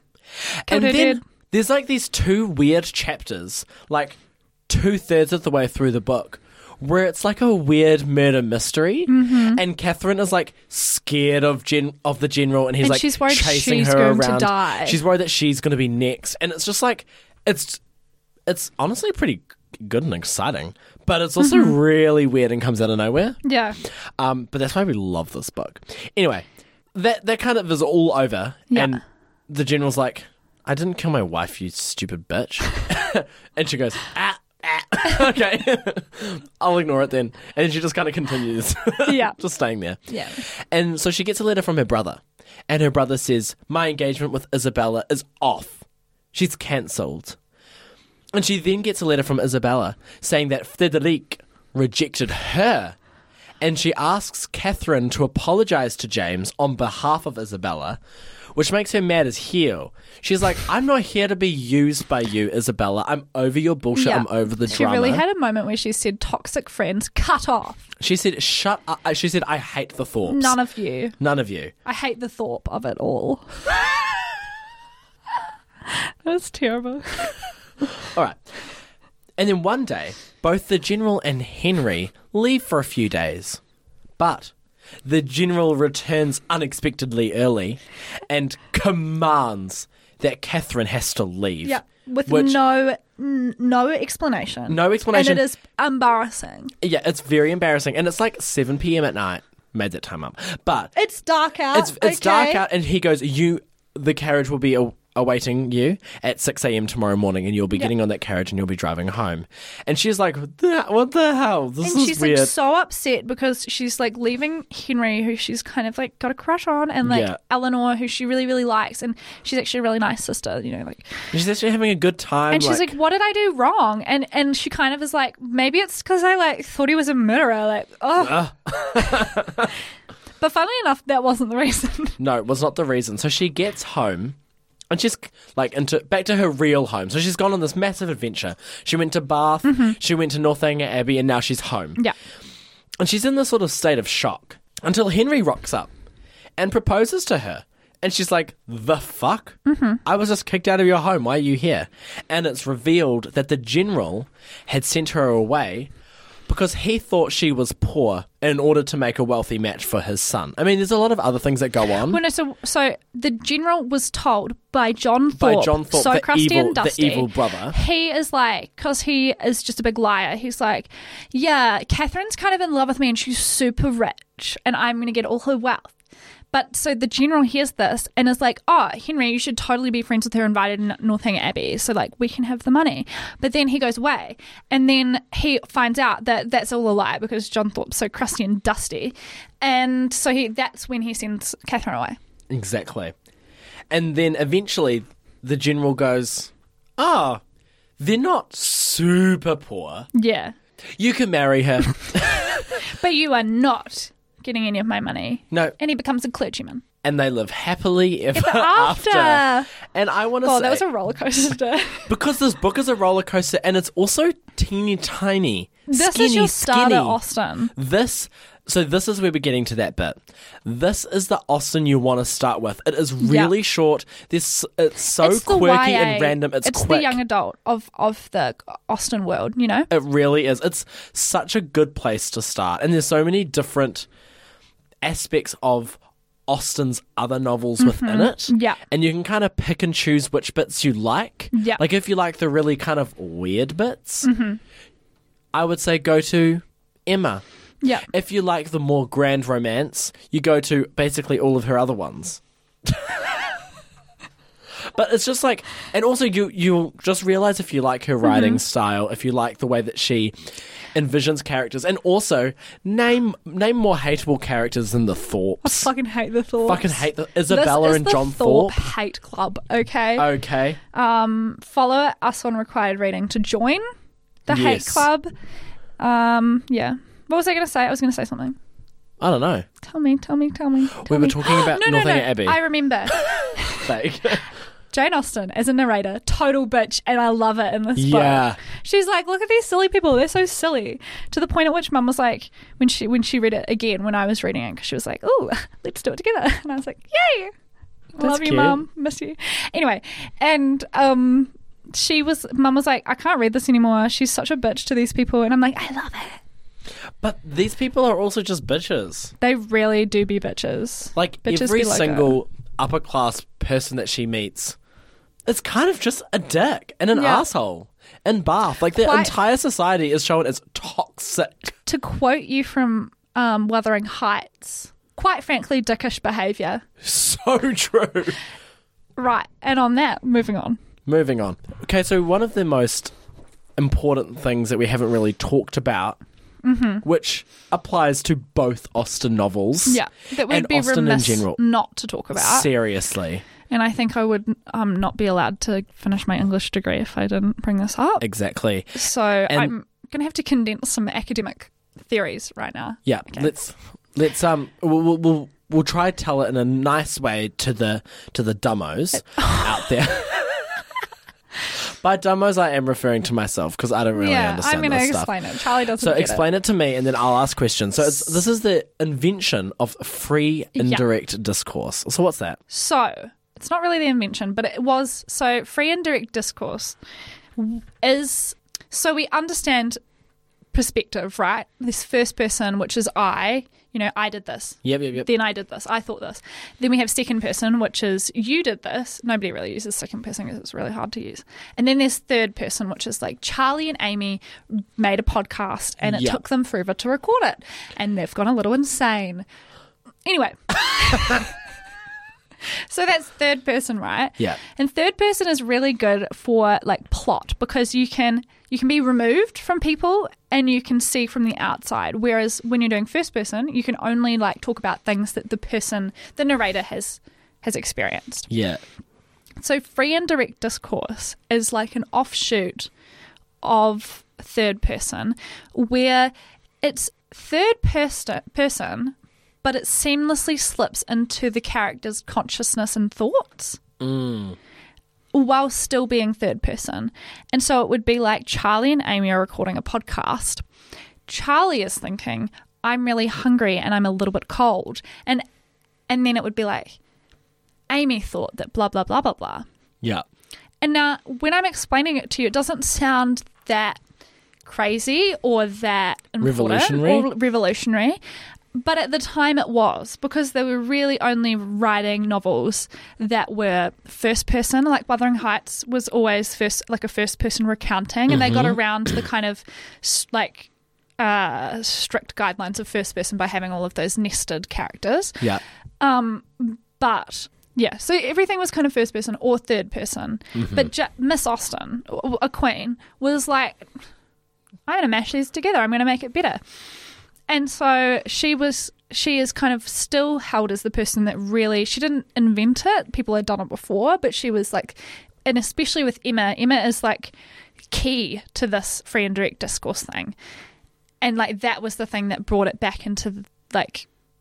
and Killed her then dead. there's like these two weird chapters, like two thirds of the way through the book, where it's like a weird murder mystery, Mm-hmm. and Catherine is like scared of gen of the general, and he's And like she's worried chasing she's her going to around. die. She's worried that she's going to be next, and it's just like it's it's honestly pretty g- good and exciting, but it's also Mm-hmm. really weird and comes out of nowhere. Yeah. Um, but that's why we love this book. Anyway, that that kind of is all over, Yeah. and the general's like, "I didn't kill my wife, you stupid bitch," and she goes, "Ah." ah." okay, I'll ignore it then. And she just kind of continues, Yeah. just staying there. Yeah. And so she gets a letter from her brother, and her brother says, "My engagement with Isabella is off. She's cancelled." And she then gets a letter from Isabella saying that Frederic rejected her. And she asks Catherine to apologize to James on behalf of Isabella, which makes her mad as hell. She's like, I'm not here to be used by you, Isabella. I'm over your bullshit. I'm over the she drama. really had a moment where she said, "Toxic friends, cut off. she said, Shut up. She said, I hate the Thorpes. None of you. None of you. I hate the thorp of it all." That's terrible. All right. And then one day, both the general and Henry leave for a few days. But the general returns unexpectedly early and commands that Catherine has to leave. Yeah, with Which- no n- no explanation. No explanation. and it is embarrassing. Yeah, it's very embarrassing. And it's like 7 p.m. at night. Made that time up. But It's dark out. it's, it's dark Ah, okay? out, and he goes, You, the carriage will be a- awaiting you at 6 a.m. tomorrow morning, and you'll be getting on that carriage and you'll be driving home. And she's like, What the, what the hell? This And is she's weird. like so upset because she's like leaving Henry, who she's kind of like got a crush on, and like Yeah. Eleanor, who she really really likes, and she's actually a really nice sister, you know, like She's actually having a good time. and she's like, "What did I do wrong?" And and she kind of is like, "Maybe it's because I like thought he was a murderer." Like, oh. Ah. but funnily enough, that wasn't the reason. no, it was not the reason. So she gets home and she's like into back to her real home. So she's gone on this massive adventure. She went to Bath, Mm-hmm. she went to Northanger Abbey, and now she's home. yeah, And she's in this sort of state of shock until Henry rocks up and proposes to her. And she's like, the fuck? I was just kicked out of your home. Why are you here? And it's revealed that the general had sent her away because he thought she was poor in order to make a wealthy match for his son. I mean, there's a lot of other things that go on. well, no, so so the general was told by John By Thorpe, John Thorpe, so the crusty evil- and the dusty, evil brother. He is like, because he is just a big liar. He's like, "Yeah, Catherine's kind of in love with me, and she's super rich, and I'm gonna get all her wealth." But so the general hears this and is like, oh, Henry, you should totally be friends with her, invited in Northanger Abbey. So, like, we can have the money. But then he goes away. And then he finds out that that's all a lie because John Thorpe's so crusty and dusty. And so he that's when he sends Catherine away. Exactly. And then eventually the general goes, Ah, they're not super poor. Yeah. You can marry her. But you are not getting any of my money. No. And he becomes a clergyman. and they live happily ever, Ever after. after. And I want to Oh, say that was a roller coaster. because this book is a roller coaster and it's also teeny tiny. this skinny, is your skinny. starter, Austin. This so this is where we're getting to that bit. This is the Austin you want to start with. It is really short. This it's so it's the quirky YA. and random. It's, quick. the young adult of of the Austin world. You know, It really is. It's such a good place to start. And there's so many different aspects of Austin's other novels within it. Mm-hmm. Yeah. And you can kind of pick and choose which bits you like. Yeah. Mm-hmm. Like if you like the really kind of weird bits, I would say go to Emma. yeah. If you like the more grand romance, you go to basically all of her other ones. but it's just like and also you you'll just realize if you like her Mm-hmm. writing style, if you like the way that she envisions characters and also name name more hateable characters than the Thorpes. Fucking hate the thought. Fucking hate the Isabella this is and the John Thorpe. Thorpe Oh. Hate Club. Okay, Okay. follow us on Required Reading to join the Hate Yes. Club. Um, yeah. What was I going to say? I was going to say something. I don't know. Tell me, tell me, tell me. Tell We were me. talking about no, no, Northanger no. Abbey. I remember Like, Jane Austen as a narrator, total bitch, and I love it in this book. yeah. She's like, look at these silly people. They're so silly. To the point at which mum was like, when she when she read it again, when I was reading it, 'cause she was like, oh, let's do it together. And I was like, yay. Love you, cute. mum. Miss you. Anyway, and um, she was, mum was like, I can't read this anymore. She's such a bitch to these people. And I'm like, I love it. But these people are also just bitches. They really do be bitches. Like Bitches every be like single upper class person that she meets, it's kind of just a dick and an Yeah. asshole and Bath. Like their Quite- entire society is shown as toxic. To quote you from um, Wuthering Heights, quite frankly, dickish behaviour. So true. Right. And on that, moving on. Moving on. Okay, so one of the most important things that we haven't really talked about, which applies to both Austen novels. Mm-hmm. Yeah, that would and be Austin remiss in general. not to talk about. Seriously. and I think I would um, not be allowed to finish my English degree if I didn't bring this up. Exactly. So and- I'm gonna have to condense some academic theories right now. Yeah, let's let's um we'll, we'll we'll we'll try to tell it in a nice way to the to the dumbos out there. By dumbos, I am referring to myself because I don't really yeah, I'm understand gonna this stuff. explain it. Charlie doesn't. So get explain it. to me, and then I'll ask questions. So it's, this is the invention of free indirect discourse. So what's that? It. So it's not really the invention, but it was. So free and direct discourse is. So we understand perspective, right? This first person, which is I. You know, I did this. Yep, yep, yep. then I did this, I thought this. Then we have second person, which is you did this. Nobody really uses second person because it's really hard to use. And then there's third person, which is like Charlie and Amy made a podcast and it Yeah. took them forever to record it. And they've gone a little insane. Anyway. So that's third person, right? Yeah. And third person is really good for like plot because you can you can be removed from people and you can see from the outside. Whereas when you're doing first person, you can only like talk about things that the person, the narrator has has experienced. yeah, So free and direct discourse is like an offshoot of third person where it's third person person but it seamlessly slips into the character's consciousness and thoughts while still being third person. And so it would be like Charlie and Amy are recording a podcast. Charlie is thinking, I'm really hungry and I'm a little bit cold. And and then it would be like Amy thought that blah blah blah blah blah. yeah. And now, when I'm explaining it to you, it doesn't sound that crazy or that important Revolutionary? or revolutionary. But at the time, it was because they were really only writing novels that were first person. Like Wuthering Heights was always first, like a first person recounting, and they got around to the kind of s- like uh, strict guidelines of first person by having all of those nested characters. Yeah. Um, But yeah, so everything was kind of first person or third person. But J- Miss Austen, w- a queen, was like, I'm going to mash these together. I'm going to make it better. And so she was. She is kind of still held as the person that really she didn't invent it. People had done it before, but she was like, and especially with Emma, Emma is like key to this free and direct discourse thing, and like that was the thing that brought it back into like